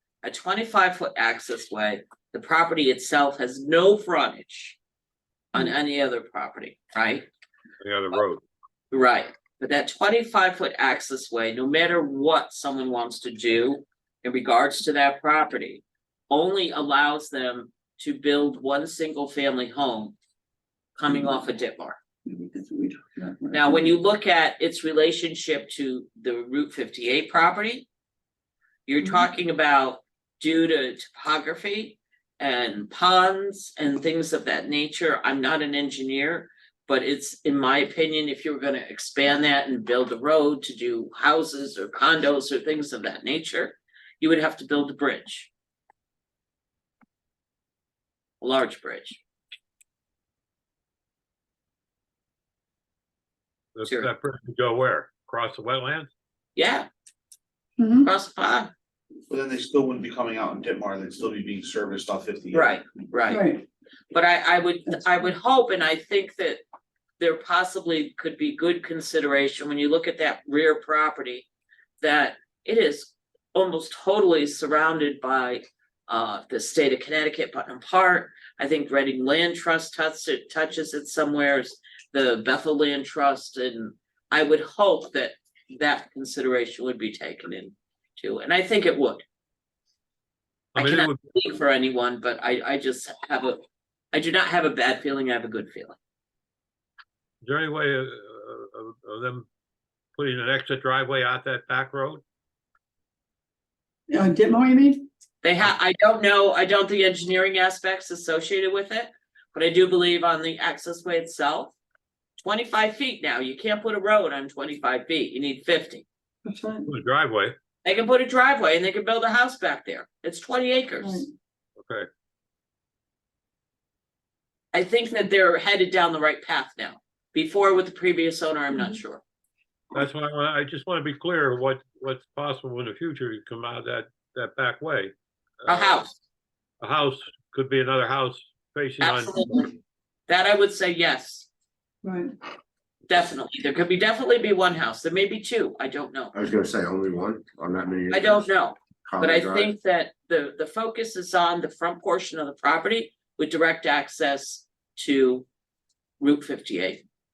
A twenty-five foot access way, the property itself has no frontage on any other property, right? The Oh, other road. Right, but that twenty-five foot access way, no matter what someone wants to do in regards to that property. Only allows them to build one single family home. Coming off a Ditmar. Maybe that's what we talked about. Now, when you look at its relationship to the Route fifty-eight property. You're Mhm. talking about due to topography and ponds and things of that nature. I'm not an engineer. But it's, in my opinion, if you were gonna expand that and build a road to do houses or condos or things of that nature, you would have to build a bridge. A large bridge. That, Sure. that bridge would go where? Across the wetlands? Yeah, Mhm. across the pond. But then they still wouldn't be coming out in Ditmar, they'd still be being serviced off fifty. Right, right. Right, But I, I would, That's I would hope, and I think that there possibly could be good consideration when you look at that rear property. That it is almost totally surrounded by, uh, the state of Connecticut, Putnam Park. I think Reading Land Trust touches it, touches it somewheres, the Bethel Land Trust, and I would hope that that consideration would be taken in too, and I think it would I I mean, it cannot- would, speak for anyone, but I, I just have a, I do not have a bad feeling, I have a good feeling. is there any way of, of, of them putting an exit driveway out that back road? uh, Ditmar, you mean? They ha, I don't know, I don't the engineering aspects associated with it, but I do believe on the access way itself. Twenty-five feet now, you can't put a road on twenty-five feet, you need fifty. That's right. The driveway, They can put a driveway and they can build a house back there, it's twenty acres. Right. okay. I think that they're headed down the right path now, before with the previous owner, I'm not Mhm. sure. That's why I wanna- I just want to be clear what, what's possible in the future to come out that, that back way. A Uh, house, A house, could be another house facing on, absolutely, that I would say yes. Right, Definitely, there could be definitely be one house, there may be two, I don't know, I was gonna say only one, on that many. I don't know, Common but I drive. think that the, the focus is on the front portion of the property with direct access to Route fifty-eight.